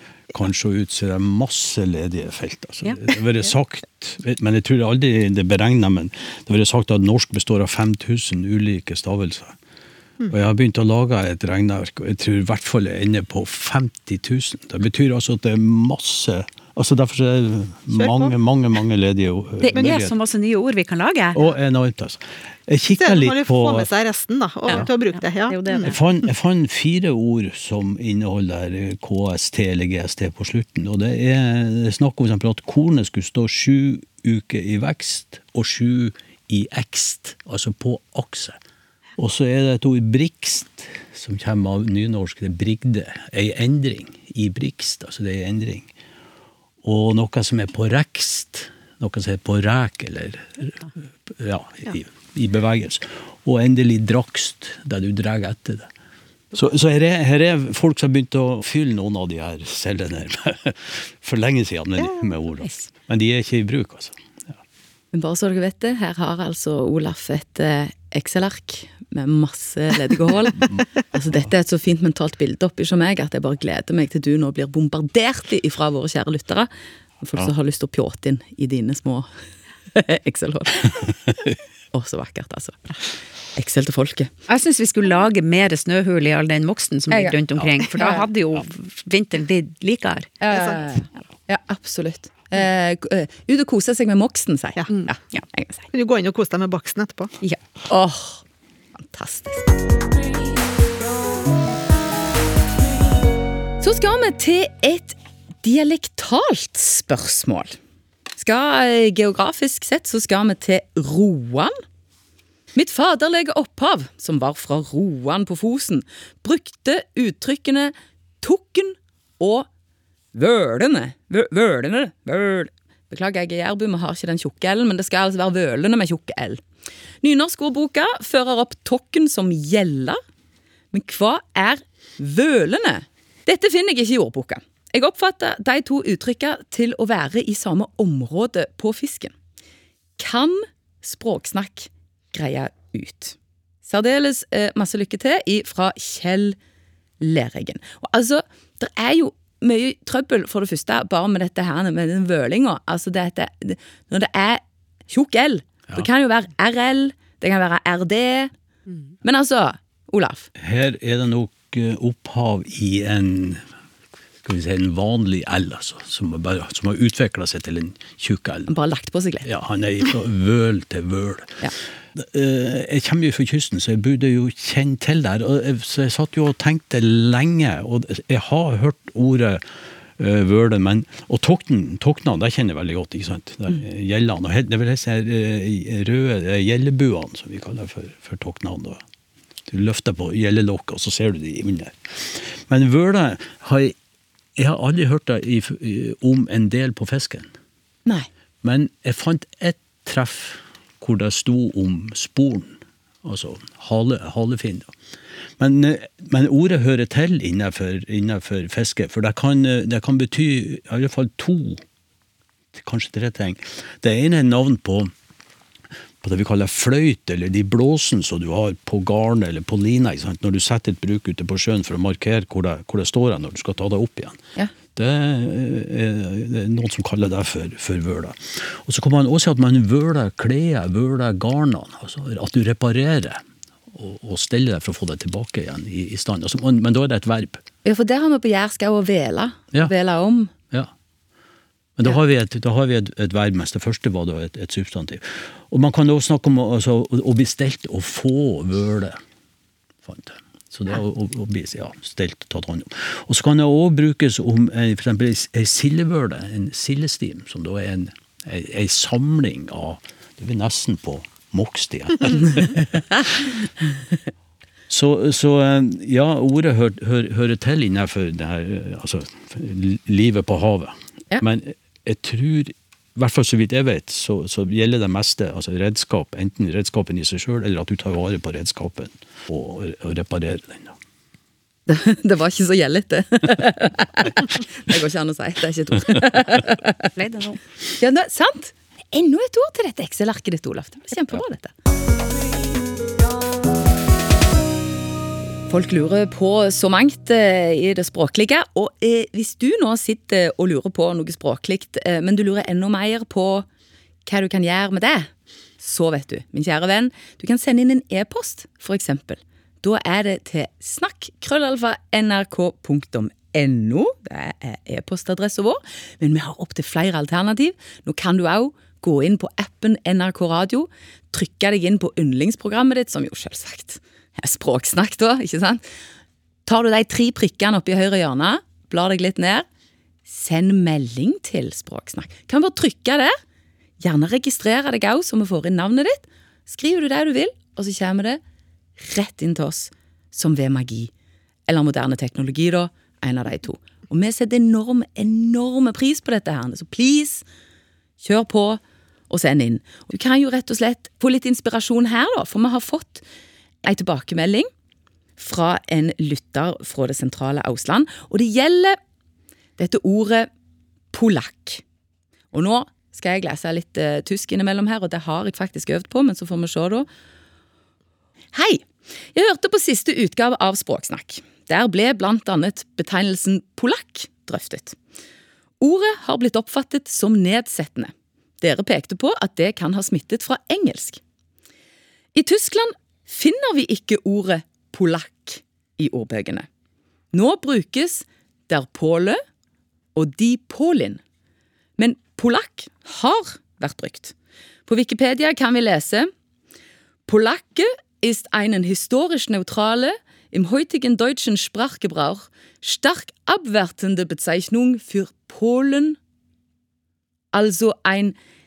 kan se ut, så det er masse ledige felt. Altså. Ja. Det har vært sagt, men jeg tror aldri det er beregna, men det har vært sagt at norsk består av 5000 ulike stavelser. Og jeg har begynt å lage et regneark, og jeg tror i hvert fall jeg ender på 50 000. Det betyr altså at det er masse altså Derfor er det mange, mange mange ledige ord- Det er så masse nye ord vi kan lage. Og enormt, altså. Jeg Så kikka på... litt må du på få med seg resten, da, og, Ja. til å bruke det. Ja. Det det Jeg fant, jeg fant fire ord som inneholder KST eller GST på slutten. og Det er snakk om eksempel at kornet skulle stå sju uker i vekst og sju i ekst, altså på akse. Og så er det et ord brikst, som kommer av nynorsk, det er brigde. Ei endring i brikst, altså det er ei endring. Og noe som er på rekst, noe som er på rek, eller ja, i, i bevegelse. Og endelig drakst, der du drar etter det. Så, så her, er, her er folk som har begynt å fylle noen av de her cellene her for lenge siden med, med ordene. Men de er ikke i bruk, altså. Men bare så dere vet det, her har altså Olaf et eh, Excel-ark med masse ledige hull. altså, dette er et så fint mentalt bilde oppi som meg at jeg bare gleder meg til du nå blir bombardert ifra våre kjære lyttere. Folk som har lyst til å pjåte inn i dine små Excel-hull. Å, så vakkert, altså. Excel til folket. Jeg syns vi skulle lage mer snøhull i all den moksen som ligger rundt omkring, for da hadde jo vinteren blitt likere. Ja, ja, ja, absolutt. Eh, eh, ut og kose seg med moksen, sier Ja. jeg. Ja, ja, jeg si. Kan du gå inn og kose deg med baksten etterpå? Ja. Åh, fantastisk. Så skal vi til et dialektalt spørsmål. Skal, eh, geografisk sett så skal vi til Roan. Mitt faderlige opphav, som var fra Roan på Fosen, brukte uttrykkene tukken og vølene. Vø- Vølene, vøl... Beklager, jeg er jærbu, vi har ikke den tjukke L-en, men det skal altså være vølene med tjukke L. Nynorskordboka fører opp tokken som gjella, men hva er vølene? Dette finner jeg ikke i ordboka. Jeg oppfatter de to uttrykka til å være i samme område på fisken. Kan språksnakk greie ut? Særdeles eh, masse lykke til fra Kjell Leregen. Og altså, det er jo mye trøbbel for det første bare med dette her med den vølinga. Altså dette, det, når det er tjukk L, det kan jo være RL, det kan være RD. Men altså, Olaf. Her er det nok eh, opphav i en skal vi si, en vanlig L, altså, som, bare, som har utvikla seg til en tjukk L. Bare lagt på seg litt. Ja, han er fra vøl til vøl. Ja. Eh, Jeg kommer jo fra kysten, så jeg burde jo kjenne til det her. Så jeg satt jo og tenkte lenge, og jeg har hørt ordet uh, vøle, men Og tokten, tokna, det kjenner jeg veldig godt, ikke sant. Er Gjellene. Og det vil si eh, røde gjellebuene, som vi kaller for, for toknene. Du løfter på gjellelokket, og så ser du de under. Men vøle har jeg, jeg har aldri hørt om en del på fisken. Nei. Men jeg fant ett treff hvor det sto om sporen, altså hale, halefinn. Men, men ordet hører til innenfor, innenfor fiske, for det kan, det kan bety i alle fall to, kanskje tre ting. Det ene er navn på, på det vi kaller fløyt, eller de blåsene som du har på garnet eller på lina. Når du setter et bruk ute på sjøen for å markere hvor det, hvor det står når du skal ta det opp igjen. Ja. Det er, det er noen som kaller det for, for vøla. Og så kan man også si at man vøler klær, vøler garnene. Altså at du reparerer og, og steller deg for å få det tilbake igjen i, i stand. Altså, men, men da er det et verb. Ja, for det har vi på jærsk òg å vele. Ja. Vele om. Men da har vi et, har vi et, et verb, mens det første var da et, et substantiv. Og man kan også snakke om altså, å, bli stelt og få vøle. Fant jeg. Så det er å, å, å bli ja, stelt tatt hånd om. Og så kan det òg brukes om f.eks. ei sildevøle, en sildestim, som da er en, ei, ei samling av Det er nesten på Mokkstien. så, så eh, ja, ordet hører, hører, hører til innenfor det her, eh, altså livet på havet. Ja. Men jeg tror i hvert fall så vidt jeg vet, så, så gjelder det meste altså redskap, enten redskapen i seg sjøl, eller at du tar vare på redskapen og, og reparerer den. da. Det, det var ikke så gjellete. det går ikke an å si. Det er ikke et ord. Ble det? Ja, nå, sant? Enda et ord til dette Excel-arket ditt, Olaf. Det var kjempebra, dette. Folk lurer på så mangt eh, i det språklige, og eh, hvis du nå sitter og lurer på noe språklig, eh, men du lurer enda mer på hva du kan gjøre med det, så vet du, min kjære venn, du kan sende inn en e-post, eksempel. Da er det til snakk.krøllalfa.nrk.no. Det er e-postadressen vår, men vi har opptil flere alternativ. Nå kan du òg gå inn på appen NRK Radio, trykke deg inn på yndlingsprogrammet ditt, som jo selvsagt språksnakk, da, ikke sant? Tar du de tre prikkene oppi høyre hjørne, blar deg litt ned, send melding til Språksnakk. Kan bare trykke der. Gjerne registrere deg òg, så vi får inn navnet ditt. Skriver du det du vil, og så kommer det rett inn til oss som ved magi. Eller moderne teknologi, da. En av de to. Og vi setter enorm, enorme pris på dette her, så please, kjør på og send inn. Du kan jo rett og slett få litt inspirasjon her, da, for vi har fått ei tilbakemelding fra en lytter fra det sentrale Ausland, og det gjelder dette ordet polakk. Og nå skal jeg lese litt uh, tysk innimellom her, og det har jeg faktisk øvd på, men så får vi se, da. Hei! Jeg hørte på siste utgave av Språksnakk. Der ble blant annet betegnelsen polakk drøftet. Ordet har blitt oppfattet som nedsettende. Dere pekte på at det kan ha smittet fra engelsk. I Tyskland finner vi ikke ordet polakk i ordbøkene. Nå brukes der påle og de polin, men polakk har vært brukt. På Wikipedia kan vi lese Polacke ist einen historisch neutrale, im heutigen deutschen Sprachgebrauch stark abwertende Bezeichnung für Polen, altså ein